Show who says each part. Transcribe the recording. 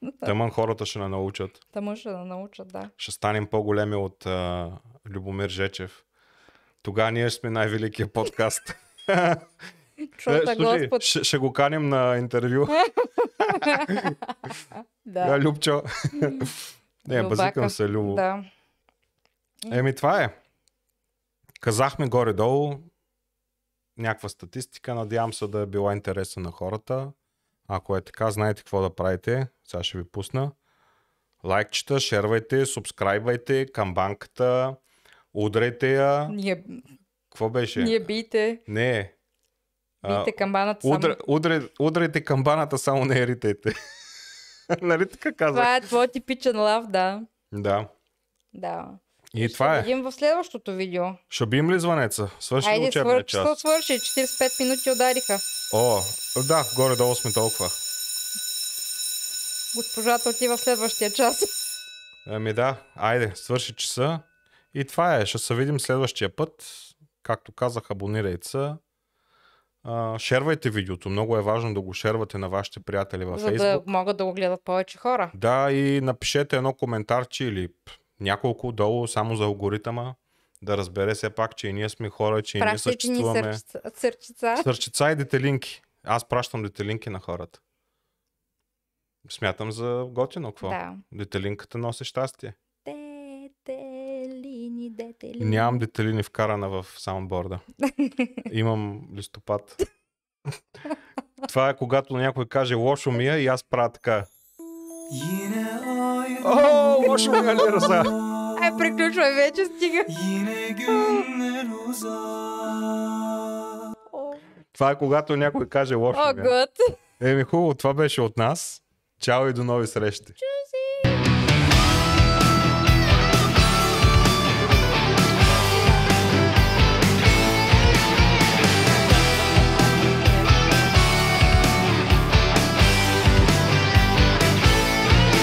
Speaker 1: Тъмън хората ще не научат.
Speaker 2: Та може да научат, да.
Speaker 1: ще станем по-големи от а, Любомир Жечев. Тогава ние сме най-великия подкаст. Е,
Speaker 2: Чорта
Speaker 1: слушай,
Speaker 2: Господ.
Speaker 1: ще, ще го каним на интервю. Да.
Speaker 2: Да.
Speaker 1: Любчо. Не,
Speaker 2: Любака.
Speaker 1: базикам се, Любо.
Speaker 2: Да.
Speaker 1: Еми, това е. Казахме горе-долу някаква статистика. Надявам се да е била интересна на хората. Ако е така, знаете какво да правите. Сега ще ви пусна. Лайкчета, шервайте, субскрайбвайте, камбанката, удрете я.
Speaker 2: Ние,
Speaker 1: Какво беше?
Speaker 2: ние бийте.
Speaker 1: Не. А,
Speaker 2: Бийте камбаната само.
Speaker 1: удра, удра, удрайте камбаната, само не еритайте. нали така казах?
Speaker 2: Това е твой типичен лав, да.
Speaker 1: Да.
Speaker 2: Да.
Speaker 1: И това
Speaker 2: Ще
Speaker 1: е.
Speaker 2: видим в следващото видео.
Speaker 1: Ще бием ли звънеца? Свърши ли
Speaker 2: Айде,
Speaker 1: учебния
Speaker 2: свър...
Speaker 1: час?
Speaker 2: що свърши? 45 минути удариха.
Speaker 1: О, да, горе-долу сме толкова.
Speaker 2: Госпожата отива в следващия час.
Speaker 1: Ами да, айде, свърши часа. И това е. Ще се видим следващия път. Както казах, абонирайте се. А, Шервайте видеото. Много е важно да го шервате на вашите приятели във
Speaker 2: За
Speaker 1: Facebook.
Speaker 2: да могат да го гледат повече хора.
Speaker 1: Да, и напишете едно коментарче или п- няколко долу, само за алгоритъма, да разбере все пак, че и ние сме хора, че и ние
Speaker 2: Пращайте ни
Speaker 1: съществуваме.
Speaker 2: сърчица- сърчица.
Speaker 1: Сърчица и детелинки. Аз пращам детелинки на хората. Смятам за готино, какво?
Speaker 2: Да.
Speaker 1: Детелинката носи щастие.
Speaker 2: Детелини, детелини.
Speaker 1: Нямам детелини вкарана в саундборда. Имам листопад. Това е когато някой каже лошо ми е и аз правя така.
Speaker 3: Yine ayrı
Speaker 1: О, лошо ми е Лирса!
Speaker 2: Ай, приключвай вече, стига.
Speaker 3: Yine günler uzar
Speaker 2: О,
Speaker 1: Това е когато някой каже лошо ми е.
Speaker 2: гът.
Speaker 1: Еми хубаво, това беше от нас. Чао и до нови срещи.